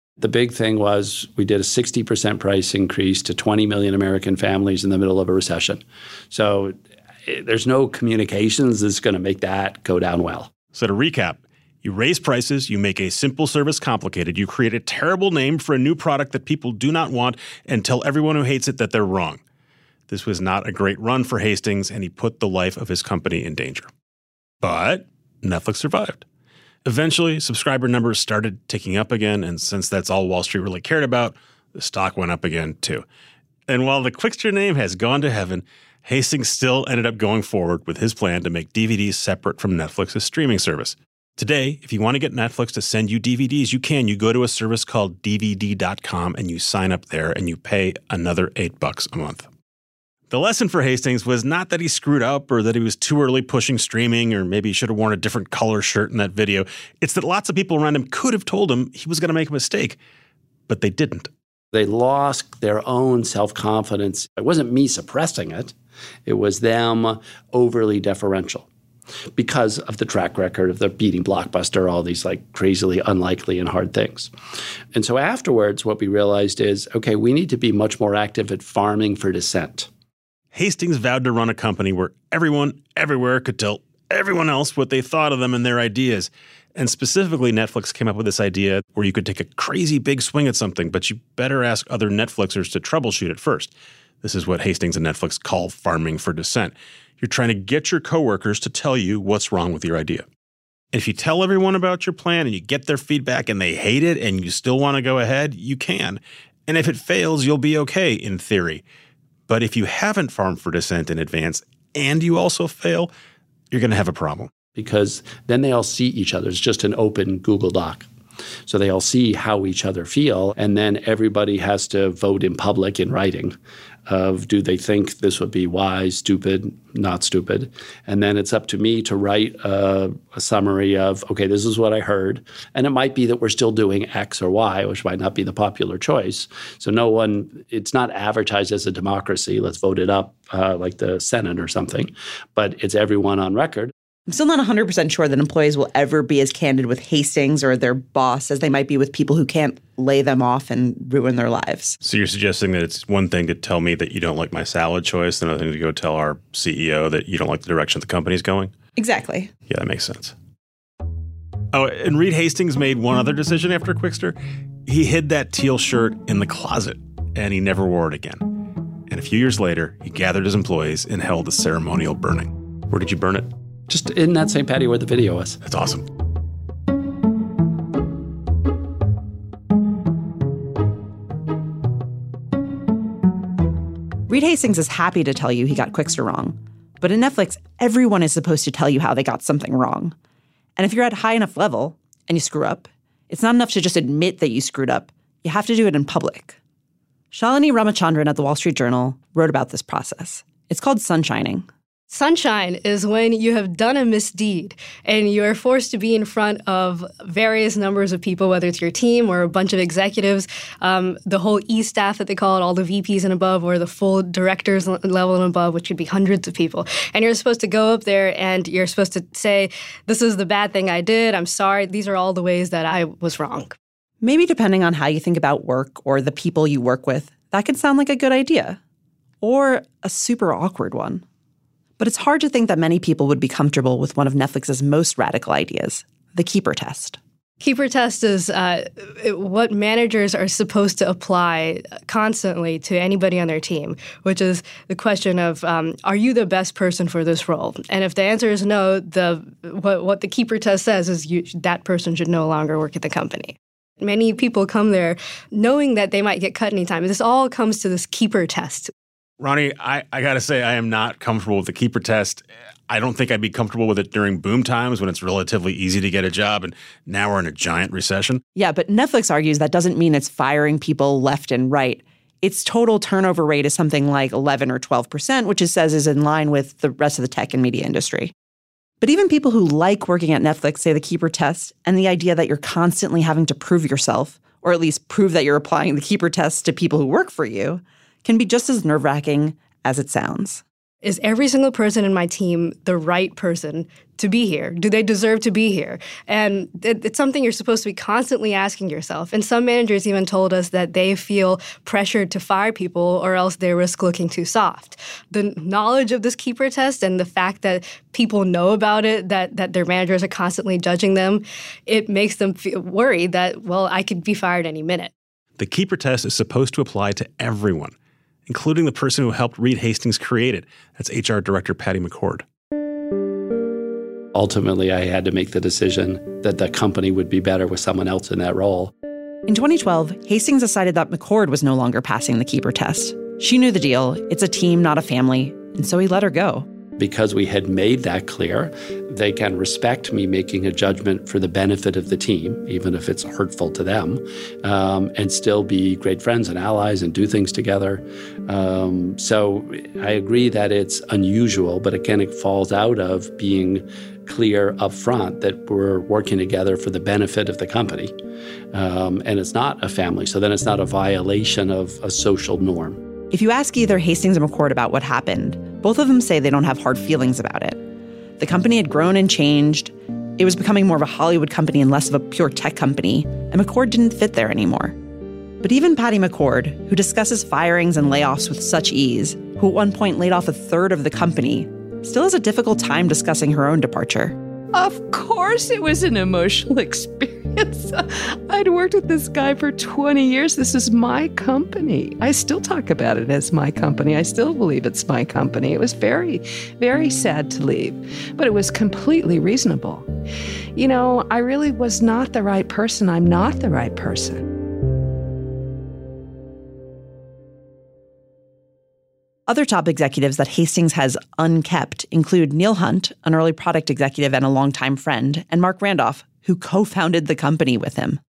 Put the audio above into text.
The big thing was we did a 60% price increase to 20 million American families in the middle of a recession. So eh, there's no communications that's going to make that go down well. So to recap, you raise prices, you make a simple service complicated, you create a terrible name for a new product that people do not want, and tell everyone who hates it that they're wrong. This was not a great run for Hastings, and he put the life of his company in danger. But Netflix survived. Eventually, subscriber numbers started ticking up again, and since that's all Wall Street really cared about, the stock went up again too. And while the Qwikster name has gone to heaven, Hastings still ended up going forward with his plan to make DVDs separate from Netflix's streaming service. Today, if you want to get Netflix to send you DVDs, you can. You go to a service called DVD.com and you sign up there and you pay another eight bucks a month. The lesson for Hastings was not that he screwed up or that he was too early pushing streaming or maybe he should have worn a different color shirt in that video. It's that lots of people around him could have told him he was going to make a mistake, but they didn't. They lost their own self confidence. It wasn't me suppressing it, it was them overly deferential because of the track record of the beating blockbuster, all these like crazily unlikely and hard things. And so afterwards, what we realized is okay, we need to be much more active at farming for dissent. Hastings vowed to run a company where everyone, everywhere could tell everyone else what they thought of them and their ideas. And specifically, Netflix came up with this idea where you could take a crazy big swing at something, but you better ask other Netflixers to troubleshoot it first. This is what Hastings and Netflix call farming for dissent. You're trying to get your coworkers to tell you what's wrong with your idea. And if you tell everyone about your plan and you get their feedback and they hate it and you still want to go ahead, you can. And if it fails, you'll be okay in theory. But if you haven't farmed for dissent in advance and you also fail, you're going to have a problem. Because then they all see each other. It's just an open Google Doc. So they all see how each other feel, and then everybody has to vote in public in writing of do they think this would be wise, stupid, not stupid. And then it's up to me to write a, a, summary of, okay, this is what I heard. And it might be that we're still doing X or Y, which might not be the popular choice. So no one, it's not advertised as a democracy. Let's vote it up uh, like the Senate or something. But it's everyone on record. I'm still not 100% sure that employees will ever be as candid with Hastings or their boss as they might be with people who can't lay them off and ruin their lives. So you're suggesting that it's one thing to tell me that you don't like my salad choice, and another thing to go tell our CEO that you don't like the direction the company's going? Exactly. Yeah, that makes sense. Oh, and Reed Hastings made one other decision after Qwikster. He hid that teal shirt in the closet and he never wore it again. And a few years later, he gathered his employees and held a ceremonial burning. Where did you burn it? Just in that same patio where the video was. That's awesome. Reed Hastings is happy to tell you he got Qwikster wrong. But in Netflix, everyone is supposed to tell you how they got something wrong. And if you're at a high enough level and you screw up, it's not enough to just admit that you screwed up. You have to do it in public. Shalini Ramachandran at the Wall Street Journal wrote about this process. It's called sunshining. Sunshine is when you have done a misdeed and you are forced to be in front of various numbers of people, whether it's your team or a bunch of executives, um, the whole E staff that they call it, all the VPs and above, or the full directors level and above, which could be hundreds of people. And you're supposed to go up there and you're supposed to say, This is the bad thing I did. I'm sorry. These are all the ways that I was wrong. Maybe depending on how you think about work or the people you work with, that can sound like a good idea or a super awkward one. But it's hard to think that many people would be comfortable with one of Netflix's most radical ideas the keeper test. Keeper test is uh, what managers are supposed to apply constantly to anybody on their team, which is the question of um, Are you the best person for this role? And if the answer is no, the what, what the keeper test says is you, that person should no longer work at the company. Many people come there knowing that they might get cut anytime. This all comes to this keeper test. Rani, I, I got to say, I am not comfortable with the keeper test. I don't think I'd be comfortable with it during boom times when it's relatively easy to get a job, and now we're in a giant recession. Yeah, but Netflix argues that doesn't mean it's firing people left and right. Its total turnover rate is something like 11 or 12%, which it says is in line with the rest of the tech and media industry. But even people who like working at Netflix say the keeper test and the idea that you're constantly having to prove yourself, or at least prove that you're applying the keeper test to people who work for you, can be just as nerve wracking as it sounds. Is every single person in my team the right person to be here? Do they deserve to be here? And it, it's something you're supposed to be constantly asking yourself. And some managers even told us that they feel pressured to fire people or else they risk looking too soft. The knowledge of this keeper test and the fact that people know about it, that, that their managers are constantly judging them, it makes them feel worried that, well, I could be fired any minute. The keeper test is supposed to apply to everyone including the person who helped Reed Hastings create it. That's HR Director Patty McCord. Ultimately, I had to make the decision that the company would be better with someone else in that role. In 2012, Hastings decided that McCord was no longer passing the keeper test. She knew the deal it's a team, not a family, and so he let her go. Because we had made that clear, they can respect me making a judgment for the benefit of the team, even if it's hurtful to them, um, and still be great friends and allies and do things together. Um, so I agree that it's unusual, but again, it falls out of being clear up front that we're working together for the benefit of the company. Um, and it's not a family, so then it's not a violation of a social norm. If you ask either Hastings or McCord about what happened, both of them say they don't have hard feelings about it. The company had grown and changed. It was becoming more of a Hollywood company and less of a pure tech company, and McCord didn't fit there anymore. But even Patty McCord, who discusses firings and layoffs with such ease, who at one point laid off a third of the company, still has a difficult time discussing her own departure. Of course, it was an emotional experience. I'd worked with this guy for 20 years. This is my company. I still talk about it as my company. I still believe it's my company. It was very, very sad to leave, but it was completely reasonable. You know, I really was not the right person. I'm not the right person. Other top executives that Hastings has unkept include Neil Hunt, an early product executive and a longtime friend, and Marc Randolph, who co founded the company with him.